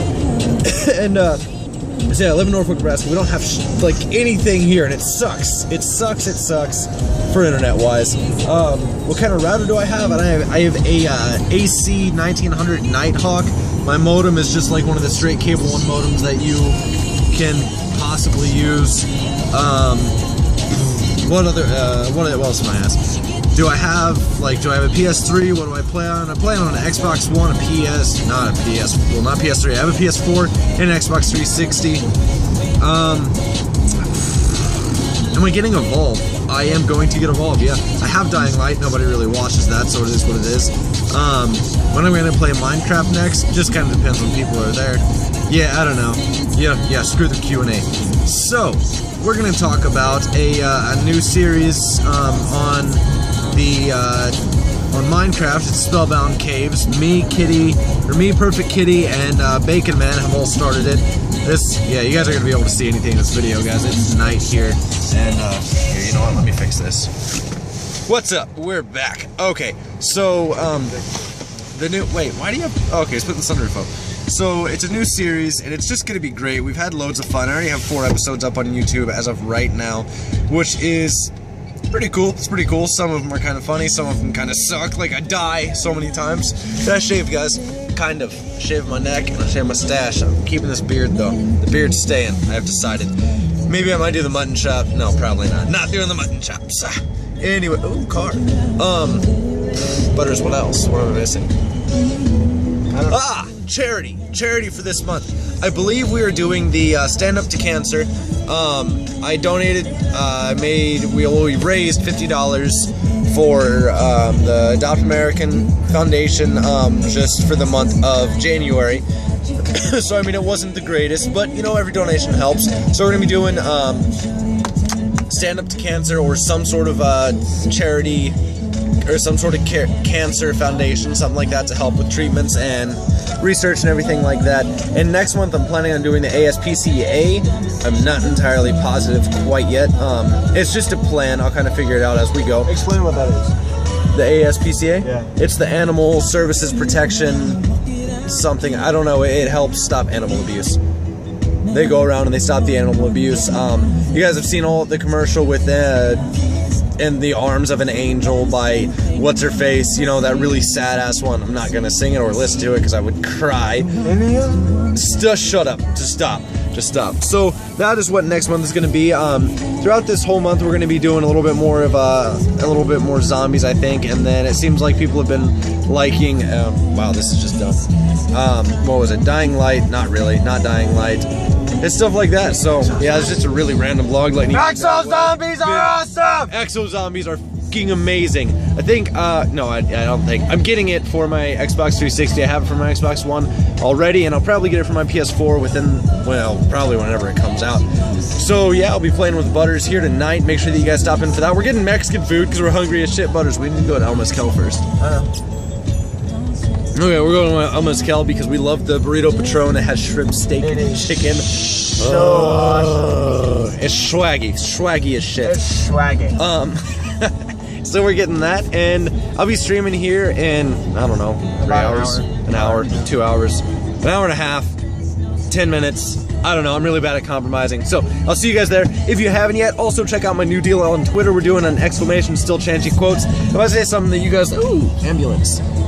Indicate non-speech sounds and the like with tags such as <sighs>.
and, uh, so yeah, I live in Norfolk, Nebraska. We don't have like anything here, and it sucks. It sucks. It sucks for internet wise. Um, what kind of router do I have? And I have I have a uh, AC 1900 Nighthawk. My modem is just like one of the straight cable one modems that you can possibly use. Um, what other? Uh, what, else am I asking? Do I have like? Do I have a PS3? What do I play on? I play on an Xbox One, a PS, not a PS. Well, not PS3. I have a PS4 and an Xbox 360. Um, am I getting Evolve? I am going to get Evolve. Yeah, I have Dying Light. Nobody really watches that, so it is what it is. Um, when I'm going to play Minecraft next, just kind of depends when people are there. Yeah, I don't know. Yeah, yeah. Screw the Q and A. So we're going to talk about a, uh, a new series um, on the uh, on Minecraft. It's Spellbound Caves. Me, Kitty, or me, Perfect Kitty, and uh, Bacon Man have all started it. This, yeah, you guys are gonna be able to see anything in this video, guys. It's night here, and uh, here, you know what? Let me fix this. What's up? We're back. Okay, so um, the new. Wait, why do you have? Okay, it's put in the sunroof up. So it's a new series, and it's just gonna be great. We've had loads of fun. I already have four episodes up on YouTube as of right now, which is pretty cool. It's pretty cool. Some of them are kind of funny. Some of them kind of suck. Like I die so many times. Did I shave, guys? Kind of. Shave my neck and I shave my stash. I'm keeping this beard though. The beard's staying. I have decided. Maybe I might do the mutton chop. No, probably not. Not doing the mutton chops. <sighs> Anyway, ooh, car. Um, Butters, what else? What am I missing? Ah, charity. Charity for this month. I believe we are doing the uh, Stand Up to Cancer. Um, I donated, uh, I made, we, we raised $50 for um, the Adopt American Foundation um, just for the month of January. <coughs> so, I mean, it wasn't the greatest, but, you know, every donation helps. So, we're going to be doing um, Stand Up to Cancer or some sort of uh, charity or some sort of ca- cancer foundation, something like that, to help with treatments and research and everything like that. And next month, I'm planning on doing the ASPCA. I'm not entirely positive quite yet. Um, it's just a plan. I'll kind of figure it out as we go. Explain what that is. The ASPCA? Yeah. It's the Animal Services Protection something. I don't know. It helps stop animal abuse. They go around and they stop the animal abuse. Um, you guys have seen all the commercial with uh, in the arms of an angel by what's her face you know that really sad ass one. I'm not gonna sing it or listen to it because i would cry. Just shut up. Just stop just stop. So that is what next month is going to be. Um, throughout this whole month we're going to be doing a little bit more of uh, a little bit more zombies i think and then it seems like people have been liking um, wow this is just dumb. Um, what was it? Dying light? Not really. Not dying light. It's stuff like that. So yeah it's just a really random vlog like Exo zombies are awesome! Exo zombies are fucking amazing. I think, uh, no, I, I don't think. I'm getting it for my Xbox 360. I have it for my Xbox One already, and I'll probably get it for my PS4 within, well, probably whenever it comes out. So, yeah, I'll be playing with Butters here tonight. Make sure that you guys stop in for that. We're getting Mexican food because we're hungry as shit, Butters. We need to go to El Mezcal first. Okay, we're going to El Mezcal because we love the burrito patron. It has shrimp, steak, and chicken. So Oh, it's swaggy, swaggy as shit. It's swaggy. Um, <laughs> so we're getting that, and I'll be streaming here in I don't know three About an hours, hour. an hour, two hours, an hour and a half, ten minutes. I don't know. I'm really bad at compromising. So I'll see you guys there. If you haven't yet, also check out my new deal on Twitter. We're doing an exclamation StillChanchi quotes. If I say something that you guys, ooh, ambulance.